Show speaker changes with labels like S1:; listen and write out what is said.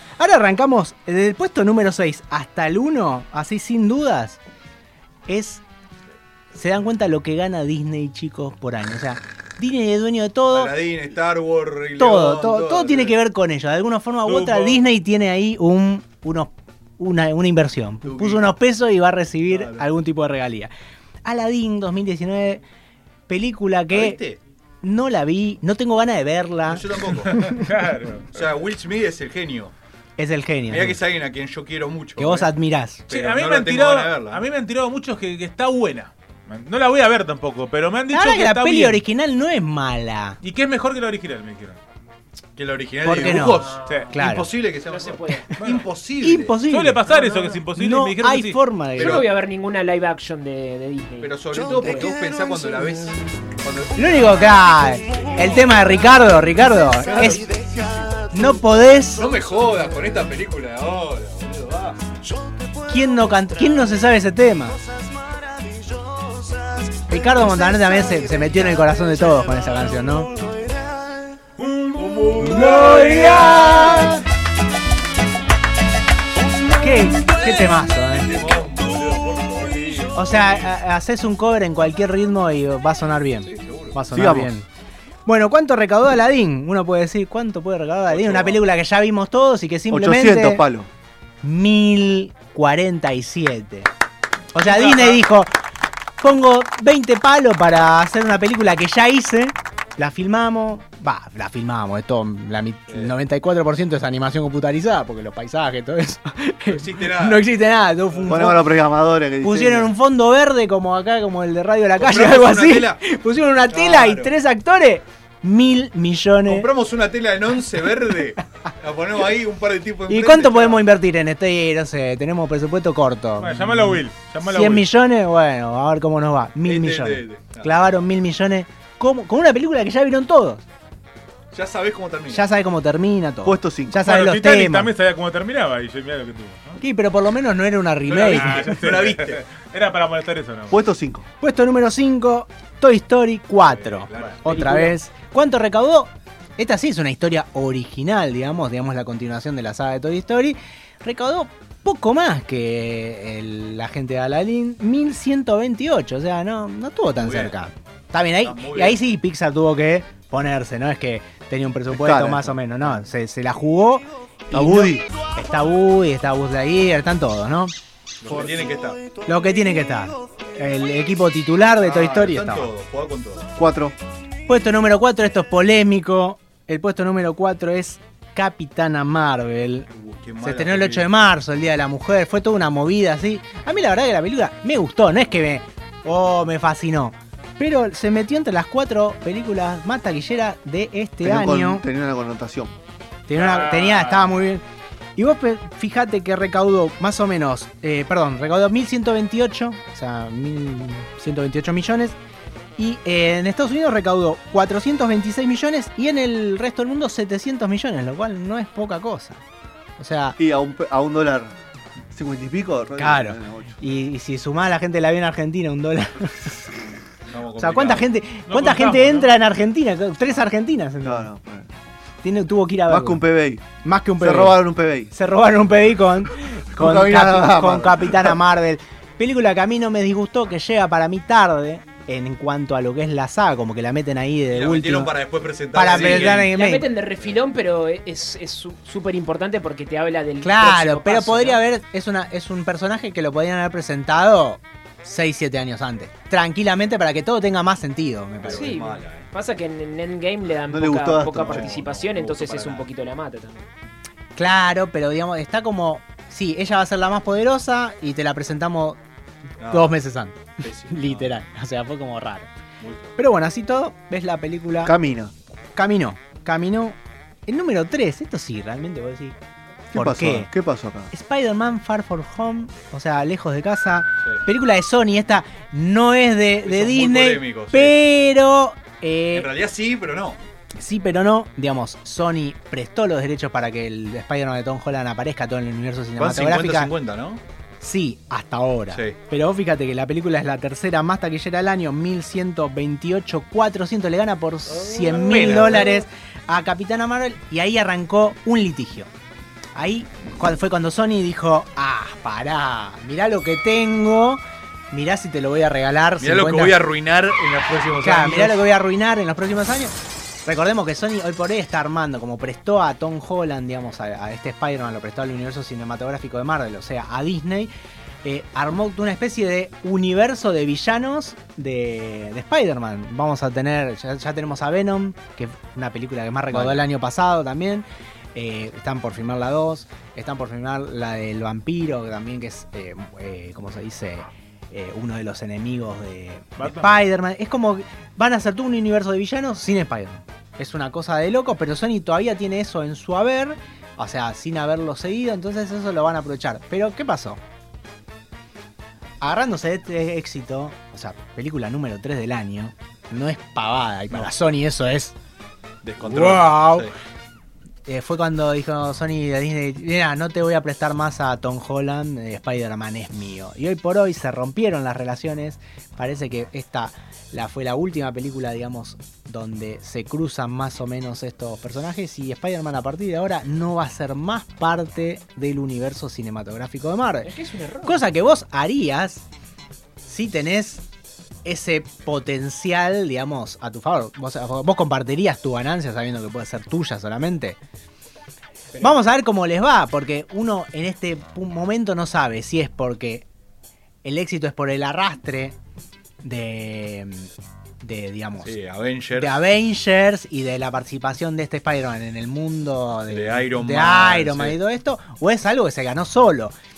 S1: Ahora arrancamos desde el puesto número 6 hasta el 1, así sin dudas, es... Se dan cuenta lo que gana Disney, chicos, por año. O sea, Disney es dueño de todo.
S2: Aladdin, Star Wars, Rey
S1: todo,
S2: León,
S1: todo, todo tiene que ver con ello. De alguna forma u
S3: Tuvo.
S1: otra, Disney tiene ahí un, unos, una, una inversión.
S2: Tuvo.
S1: Puso unos pesos y va a recibir
S2: Claro.
S1: algún tipo de regalía. Aladdin 2019, película
S2: ¿La
S1: que Ah.
S2: viste?
S1: no la vi, no tengo ganas de verla.
S2: No, yo tampoco.
S3: Claro.
S2: O sea, Will Smith es el genio.
S1: Es el genio.
S2: Mirá
S1: ¿no?
S2: que es alguien a quien yo quiero mucho.
S1: que vos
S2: ¿eh?
S1: admirás.
S3: Che,
S2: Pero
S3: a, mí
S2: no
S3: me
S2: la
S3: han
S2: tengo
S3: tirado,
S2: ganas de verla.
S3: a mí me han tirado muchos que, que está buena. No la voy a ver tampoco, pero me han dicho
S1: La verdad
S3: que,
S1: que la
S3: está
S1: peli
S3: bien.
S1: original no es mala.
S3: Y que es mejor que la original, me dijeron.
S2: Que la original
S1: ¿Por
S2: de
S1: qué no?
S2: dibujos.
S3: Sí.
S1: Claro.
S2: Imposible que sea
S4: No
S2: mejor.
S4: se puede.
S2: Imposible.
S1: Imposible.
S3: Suele pasar eso, que es imposible. y
S1: No
S3: me dijeron
S1: hay
S3: que sí.
S1: forma de
S4: Yo
S2: Pero-
S4: no voy a ver ninguna live action de, de Disney.
S2: Pero sobre todo porque vos pensás cuando la ves. Cuando...
S1: Lo único que hay, el tema de Ricardo, Ricardo, es no podés,
S2: No me jodas con esta película de ahora, boludo. va.
S1: ¿quién no canta, quién no se sabe ese tema? Ricardo Montaner también se, se metió en el corazón de todos con esa canción, ¿no? ¿Qué, qué temazo, eh?
S2: Temón, boludo, por favor.
S1: O sea, ha- haces un cover en cualquier ritmo y va a sonar bien. Va a sonar
S5: Sigamos.
S1: bien. Bueno, ¿cuánto recaudó Aladdin? Uno puede decir, ¿cuánto puede recaudar Aladdin? Una película que ya vimos todos y que simplemente...
S5: 800 palos.
S1: 1047. O sea, Disney dijo, pongo 20 palos para hacer una película que ya hice, la filmamos, va, la filmamos, esto, la mit- el 94% es animación computarizada, porque los paisajes, todo eso,
S2: No existe nada.
S1: no existe nada, todo fue un
S5: Ponemos a los programadores que
S1: Pusieron
S5: diseñan.
S1: un fondo verde como acá, como el de Radio de la Calle,
S2: Compramos
S1: algo
S2: una
S1: así. Eh.
S2: tela.
S1: Pusieron una tela y
S2: Claro.
S1: tres actores. Mil millones.
S2: Compramos una tela en once verde. La ponemos ahí un par de tipos.
S1: ¿Y
S2: enfrente,
S1: cuánto
S2: ya.
S1: podemos invertir en este? No sé, tenemos presupuesto corto.
S3: Bueno, llámalo a Will. Llámalo a
S1: 100
S3: Will.
S1: millones, bueno, a ver cómo nos va. Mil
S2: Este,
S1: millones.
S2: este, este. Ah.
S1: Clavaron mil millones como- con una película que ya vieron todos.
S2: Ya sabés cómo termina.
S1: Ya sabes cómo termina todo.
S5: Puesto 5.
S1: ya sabes
S3: Pues, Bueno,
S1: los
S3: Titanic
S1: temas.
S3: también sabía cómo terminaba y yo mirá lo que tuvo. ¿no?
S1: Sí, pero por lo menos no era una remake.
S3: Ah, ya sé.
S2: No la viste.
S3: Era para molestar eso, ¿no?
S5: Puesto 5.
S1: Puesto número 5, Toy Story 4.
S2: Eh,
S1: Otra
S4: Película.
S1: vez. ¿Cuánto recaudó? Esta sí es una historia original, digamos, digamos la continuación de la saga de Toy Story. Recaudó poco más que el- la gente de Aladdin, 1128, o sea, no, no estuvo tan
S2: Muy bien.
S1: cerca. Está bien, ahí,
S2: Está muy
S1: y ahí
S2: bien.
S1: sí Pixar tuvo que ponerse, no es que tenía un presupuesto
S5: Escala.
S1: más o menos, no, se, se la jugó. y
S5: A Woody.
S1: no- está Woody, está Buzz Lightyear, están todos, ¿no?
S2: Lo que tiene que estar.
S1: Lo que tiene que estar. El equipo titular de Toy
S2: Ah,
S1: Story
S2: están
S1: estaba.
S2: todos, jugá con todo.
S5: 4.
S1: Puesto número 4, esto es polémico. El puesto número 4 es Capitana Marvel.
S2: Uh, qué
S1: Se
S2: mala
S1: estrenó el 8 de
S2: película.
S1: marzo, el Día de la Mujer. Fue toda una movida así. A mí la verdad que la película me gustó, no es que me... Oh, me fascinó. Pero se metió entre las cuatro películas más taquilleras de este
S5: Tenía, un
S1: año.
S5: con- tenía una connotación.
S1: Tenía,
S3: Ah.
S1: una- tenía- estaba muy bien. Y vos pe- fijate que recaudó más o menos, eh, perdón, recaudó 1.128, o sea, 1.128 millones. Y eh, en Estados Unidos recaudó 426 millones y en el resto del mundo 700 millones, lo cual no es poca cosa. O sea,
S5: Y a un, pe- a un dólar. 50 y pico. Rodrigo,
S1: Claro.
S5: en el ocho.
S1: y, y si sumás a la gente de la bien argentina, un dólar.
S2: Estamos
S1: O sea, ¿cuánta
S2: complicados.
S1: gente,
S3: No
S1: cuánta
S3: contamos,
S1: gente
S3: ¿no?
S1: entra en Argentina? Tres argentinas.
S5: No,
S1: entonces.
S5: no. bueno.
S1: tiene- tuvo que ir a
S5: Más
S1: ver.
S5: que un PBI.
S1: Más que un
S5: Se
S1: PBI.
S5: robaron un PBI.
S1: Se robaron un PBI con, con,
S5: Capitana
S1: Capi-
S5: Marvel.
S1: con Capitana Marvel. Película que a mí no me disgustó, que llega para mí tarde en cuanto a lo que es la saga, como que la meten ahí de
S2: La metieron
S1: último.
S2: para después presentar.
S1: para
S2: así que-
S1: presentar en el
S4: La
S1: main.
S4: meten de refilón, pero es es su- súper importante porque te habla del.
S1: Claro,
S4: próximo
S1: pero
S4: paso,
S1: podría
S4: ¿no?
S1: haber. Es, una, es un personaje que lo podrían haber presentado 6-7 años antes. Tranquilamente para que todo tenga más sentido, me
S2: Pero
S1: parece.
S4: Sí.
S2: es mala, eh.
S4: Pasa que en, en Endgame le dan
S5: No le
S4: poca,
S5: gustó a Aston,
S4: poca
S5: no,
S4: participación,
S2: no
S4: entonces
S2: gustó
S4: es
S2: para
S4: un
S2: nada.
S4: poquito la mata también.
S1: Claro, pero digamos, está como. Sí, ella va a ser la más poderosa y te la presentamos
S2: No,
S1: dos meses antes.
S2: pésimo, no.
S1: Literal. O sea, fue como raro.
S2: Muy feo.
S1: Pero bueno, así todo, ves la película.
S5: Camina.
S1: caminó. Caminó. El número 3, esto sí, realmente voy a decir.
S5: ¿Qué
S1: ¿Por
S5: pasó?
S1: qué?
S5: ¿Qué pasó acá?
S1: Spider-Man Far From Home, o sea, lejos de casa.
S2: Sí.
S1: Película de Sony, esta no es de, de
S2: Son muy
S1: Disney.
S2: polémicos, sí.
S1: Pero. eh,
S2: En realidad sí, pero no.
S1: sí, pero no. Digamos, Sony prestó los derechos para que el Spider-Man de Tom Holland aparezca todo en el universo
S2: Van
S1: cinematográfico.
S2: 50-50, ¿no?
S1: Sí, hasta ahora.
S2: Sí.
S1: Pero vos fíjate que la película es la tercera más taquillera del año, 1128, 400, le gana por 100 mil
S2: Apenas.
S1: dólares a Capitana Marvel y ahí arrancó un litigio. Ahí cuando- fue cuando Sony dijo, ah, pará, mirá lo que tengo, mirá si te lo voy a regalar.
S2: Mirá lo que
S1: 50".
S2: voy a arruinar en los próximos
S1: Claro,
S2: años.
S1: mirá lo que voy a arruinar en los próximos años. Recordemos que Sony hoy por hoy está armando, como prestó a Tom Holland, digamos, a, a este Spider-Man, lo prestó al universo cinematográfico de Marvel, o sea, a Disney, eh, armó una especie de universo de villanos de, de Spider-Man. Vamos a tener, ya, ya tenemos a Venom, que es una película que más recaudó el año pasado también. Eh, están por filmar la 2, están por filmar la del vampiro, que también que es, eh, eh, ¿cómo se dice? Eh, uno de los enemigos de, de
S3: Batman.
S1: Spider-Man. Es como que van a hacer todo un universo de villanos sin Spider-Man. Es una cosa de locos, pero Sony todavía tiene eso en su haber, o sea, sin haberlo seguido, entonces eso lo van a aprovechar. Pero, ¿qué pasó? Agarrándose de este éxito, o sea, película número 3 del año, no es pavada, y para Sony eso es
S2: Descontrol.
S1: Wow.
S2: Sí.
S1: eh, fue cuando dijo Sony a Disney, mira, no te voy a prestar más a Tom Holland, eh, Spider-Man es mío. Y hoy por hoy se rompieron las relaciones, parece que esta la, fue la última película, digamos, donde se cruzan más o menos estos personajes y Spider-Man a partir de ahora no va a ser más parte del universo cinematográfico de Marvel.
S4: Es que es un error.
S1: Cosa que vos harías si tenés ese potencial, digamos, a tu favor. Vos, vos compartirías tu ganancia sabiendo que puede ser tuya solamente. Vamos a ver cómo les va, porque uno en este pu- momento no sabe si es porque el éxito es por el arrastre de, de digamos,
S2: Sí, Avengers.
S1: de Avengers y de la participación de este Spider-Man en el mundo de,
S2: De Iron
S1: de
S2: Man,
S1: Iron Man
S2: sí.
S1: y todo esto, o es algo que se ganó solo.